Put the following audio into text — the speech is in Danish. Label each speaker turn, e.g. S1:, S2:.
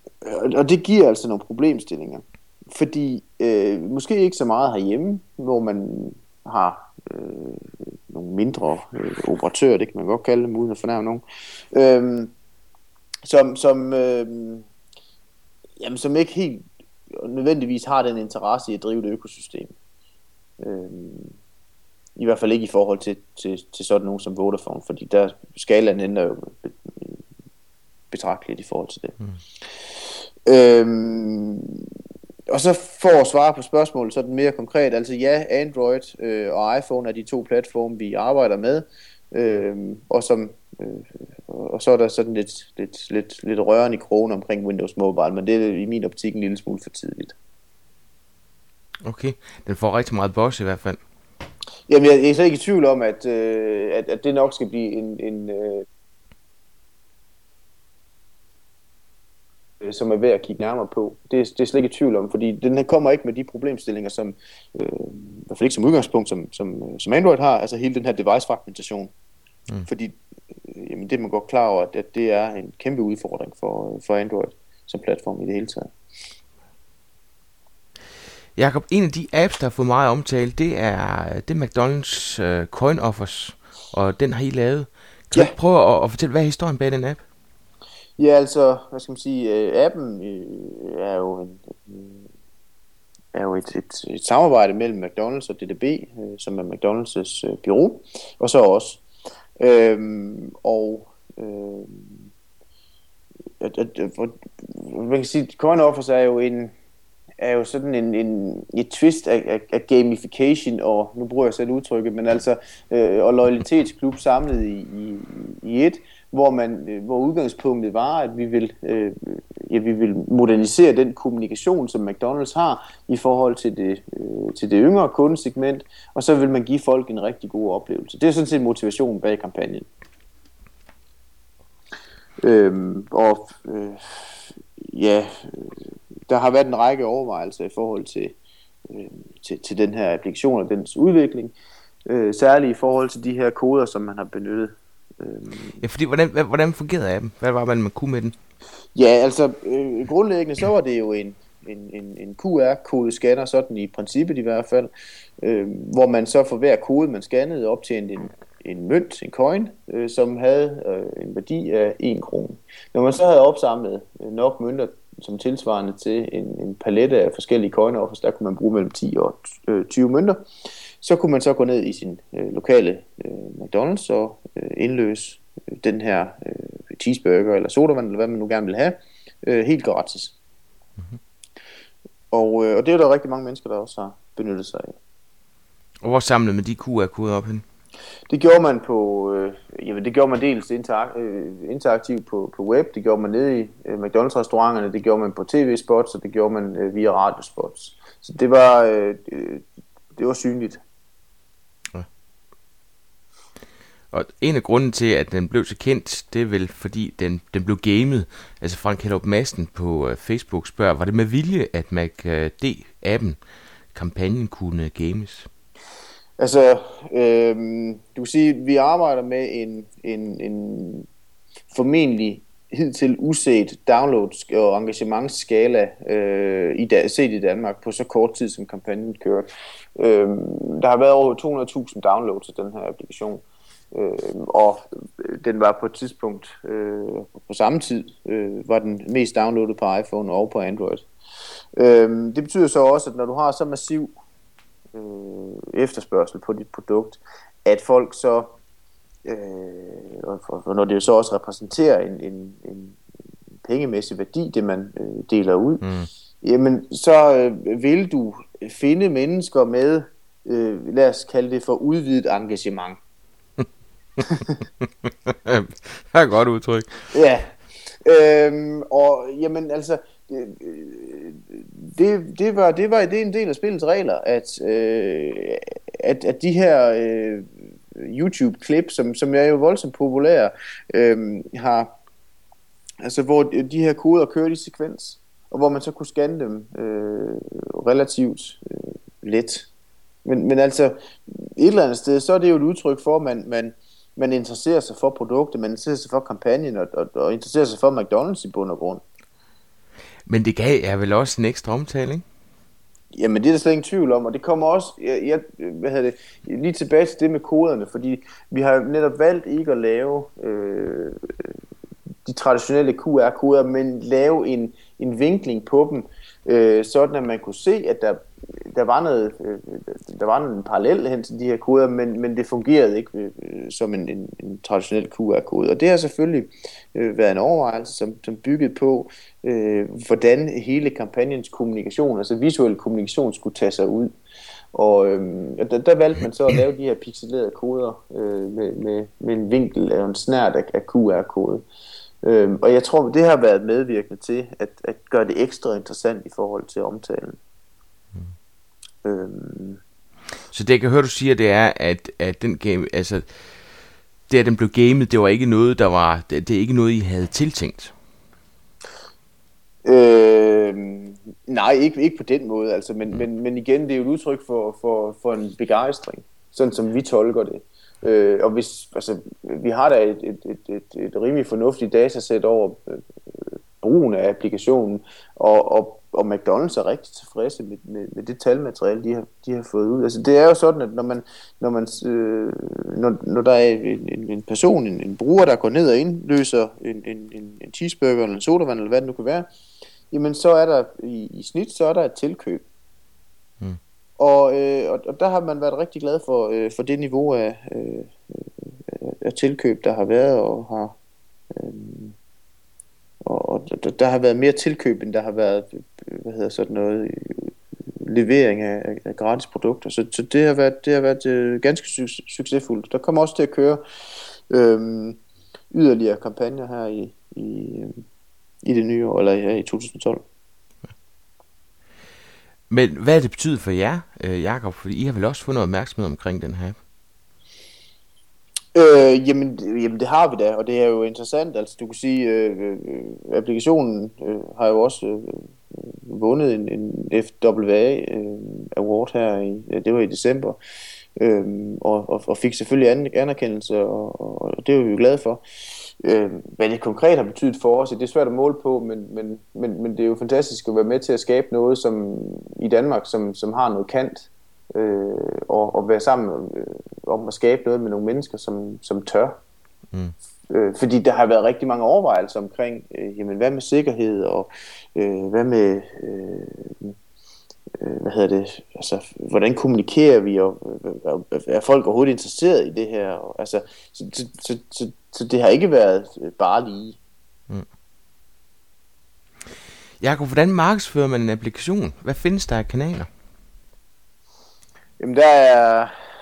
S1: Og det giver altså nogle problemstillinger. Fordi øh, måske ikke så meget herhjemme, hvor man har øh, nogle mindre øh, operatører, det kan man godt kalde dem, uden at fornærme nogen, øh, som, som, øh, jamen, som ikke helt nødvendigvis har den interesse i at drive det økosystem. Øh, I hvert fald ikke i forhold til, til, til sådan nogen som Vodafone, fordi der skalaen ændrer jo betragteligt i forhold til det. Mm. Øhm, og så for at svare på spørgsmålet sådan mere konkret, altså ja, Android øh, og iPhone er de to platforme, vi arbejder med, øh, og som øh, og så er der sådan lidt, lidt, lidt, lidt rørende i krogen omkring Windows Mobile, men det er i min optik en lille smule for tidligt.
S2: Okay, den får rigtig meget boss i hvert fald.
S1: Jamen, jeg, jeg er så ikke i tvivl om, at, øh, at, at det nok skal blive en, en, øh, Øh, som er værd at kigge nærmere på. Det, er, det er slet ikke i tvivl om, fordi den her kommer ikke med de problemstillinger, som øh, i hvert fald ikke som udgangspunkt, som, som, som Android har, altså hele den her device-fragmentation. Mm. Fordi øh, jamen, det er man godt klar over, at, at det er en kæmpe udfordring for, for Android som platform i det hele taget.
S2: Jakob, en af de apps, der har fået meget omtale, det er, det er McDonald's uh, Coin Offers, og den har I lavet. Kan ja. du prøve at, at fortælle, hvad er historien bag den app?
S1: Ja, altså, hvad skal man sige, øh, appen øh, er jo en, er jo et, et, et samarbejde mellem McDonald's og DDB, øh, som er McDonald's' øh, bureau, og så også. Øhm, og øh, at, at, at, man kan sige, Coin Offers er jo en er jo sådan en, en et twist af, af, af gamification og nu bruger jeg selv udtrykket, men altså øh, og loyalitetsklub samlet i, i, i et, hvor, man, øh, hvor udgangspunktet var, at vi vil, øh, ja, vi vil modernisere den kommunikation, som McDonald's har i forhold til det, øh, til det yngre kundesegment, og så vil man give folk en rigtig god oplevelse. Det er sådan set motivationen bag kampagnen. Øhm, og øh, ja, der har været en række overvejelser i forhold til, øh, til, til den her applikation og dens udvikling, øh, særligt i forhold til de her koder, som man har benyttet
S2: Øhm. Ja, fordi hvordan, hvordan fungerede appen? Hvad var man, man kunne med den?
S1: Ja, altså øh, grundlæggende så var det jo en, en, en, en QR-kode-scanner, sådan i princippet i hvert fald, øh, hvor man så for hver kode, man scannede, optjente en, en mønt, en coin, øh, som havde øh, en værdi af 1 krone. Når man så havde opsamlet øh, nok mønter som tilsvarende til en, en palette af forskellige coin offers, der kunne man bruge mellem 10 og øh, 20 mønter, så kunne man så gå ned i sin øh, lokale øh, McDonald's og øh, indløse øh, den her øh, cheeseburger eller sodavand, eller hvad man nu gerne vil have, øh, helt gratis. Mm-hmm. Og, øh, og det er der rigtig mange mennesker, der også har benyttet sig af.
S2: Og hvor samlede man de QR-koder op hen?
S1: Det gjorde man på, øh, jamen det gjorde man dels interak- øh, interaktivt på, på web, det gjorde man nede i øh, McDonald's-restauranterne, det gjorde man på tv-spots, og det gjorde man øh, via radiospots. Så det var, øh, det var synligt. Ja.
S2: Og en af grunden til, at den blev så kendt, det er vel fordi, den, den blev gamet. Altså Frank Hellup Madsen på øh, Facebook spørger, var det med vilje, at MacD-appen, øh, kampagnen, kunne games?
S1: Altså, øh, du kan sige, vi arbejder med en, en, en formentlig hidtil uset download- og engagementsskala øh, i da, set i Danmark på så kort tid, som kampagnen kørte. Øh, der har været over 200.000 downloads af den her applikation. Øhm, øh, og den var på et tidspunkt øh, på samme tid øh, var den mest downloadet på iPhone og på Android. Øh, det betyder så også, at når du har så massiv øh, efterspørgsel på dit produkt, at folk så øh, og, når det jo så også repræsenterer en, en, en pengemæssig værdi, det man øh, deler ud, mm. jamen så øh, vil du finde mennesker med, øh, lad os kalde det for udvidet engagement.
S2: det er et godt udtryk.
S1: Ja, øhm, og jamen altså, det, det, var, det var det er en del af spillets regler, at, øh, at, at de her øh, YouTube-klip, som, som er jo voldsomt populære, øh, har, altså hvor de her koder kører i sekvens, og hvor man så kunne scanne dem øh, relativt øh, let. Men, men altså, et eller andet sted, så er det jo et udtryk for, at man, man, man interesserer sig for produktet, man interesserer sig for kampagnen, og, og, og interesserer sig for McDonald's i bund og grund.
S2: Men det gav jer vel også en ekstra omtale, ikke?
S1: Jamen det er der slet ingen tvivl om, og det kommer også, jeg, jeg, hvad hedder det, lige tilbage til det med koderne, fordi vi har netop valgt ikke at lave øh, de traditionelle QR-koder, men lave en, en vinkling på dem, øh, sådan at man kunne se, at der, der var noget, øh, øh, der var en parallel hen til de her koder, men, men det fungerede ikke øh, som en, en, en traditionel QR-kode. Og det har selvfølgelig øh, været en overvejelse, som, som byggede på, øh, hvordan hele kampagnens kommunikation, altså visuel kommunikation, skulle tage sig ud. Og øh, der, der valgte man så at lave de her pixelerede koder øh, med, med, med en vinkel eller en snært af, af QR-kode. Øhm, og jeg tror, det har været medvirkende til at, at gøre det ekstra interessant i forhold til omtalen.
S2: Øhm. Så det jeg kan høre, du siger, det er, at, at den game, altså, det at den blev gamet, det var ikke noget, der var, det, det er ikke noget, I havde tiltænkt?
S1: Øhm, nej, ikke, ikke på den måde, altså, men, mm. men, men igen, det er jo et udtryk for, for, for en begejstring, sådan som vi tolker det. Øh, og hvis, altså, vi har da et, et, et, et, et rimelig fornuftigt datasæt over øh, brugen af applikationen, og, og, og McDonald's er rigtig tilfredse med, med, med det talmateriale, de har, de har fået ud. Altså, det er jo sådan, at når, man, når, man, øh, når, når der er en, en, en person, en, en bruger, der går ned og indløser en, en, en, en cheeseburger eller en sodavand, eller hvad det nu kan være, jamen så er der i, i snit, så er der et tilkøb. Hmm. Og, øh, og, og der har man været rigtig glad for, øh, for det niveau af, øh, af tilkøb, der har været, og har øh, og, og der, der har været mere tilkøb, end der har været, hvad hedder sådan noget, levering af, af gratis produkter. Så, så det har været, det har været øh, ganske su- succesfuldt. Der kommer også til at køre øh, yderligere kampagner her i, i, øh, i det nye år, eller ja, i 2012.
S2: Men hvad er det betydet for jer, øh, Jakob? Fordi I har vel også fået noget opmærksomhed omkring den her
S1: Øh, jamen, jamen det har vi da, og det er jo interessant. Altså du kan sige, øh, øh, applikationen øh, har jo også øh, vundet en, en FWA øh, Award her, i, det var i december, øh, og, og, og fik selvfølgelig anerkendelse, og, og det er vi jo glade for. Øh, hvad det konkret har betydet for os, det er svært at måle på, men, men, men, men det er jo fantastisk at være med til at skabe noget som i Danmark, som, som har noget kant, øh, og, og være sammen øh, om at skabe noget med nogle mennesker, som, som tør. Mm. Øh, fordi der har været rigtig mange overvejelser omkring, øh, jamen hvad med sikkerhed, og øh, hvad med... Øh, øh, hvad hedder det, altså, hvordan kommunikerer vi, og er folk overhovedet interesseret i det her? Og, altså, så, så, så, så, så det har ikke været øh, bare lige. Mm.
S2: Jakob, hvordan markedsfører man en applikation? Hvad findes der af kanaler?
S1: Jamen, der er,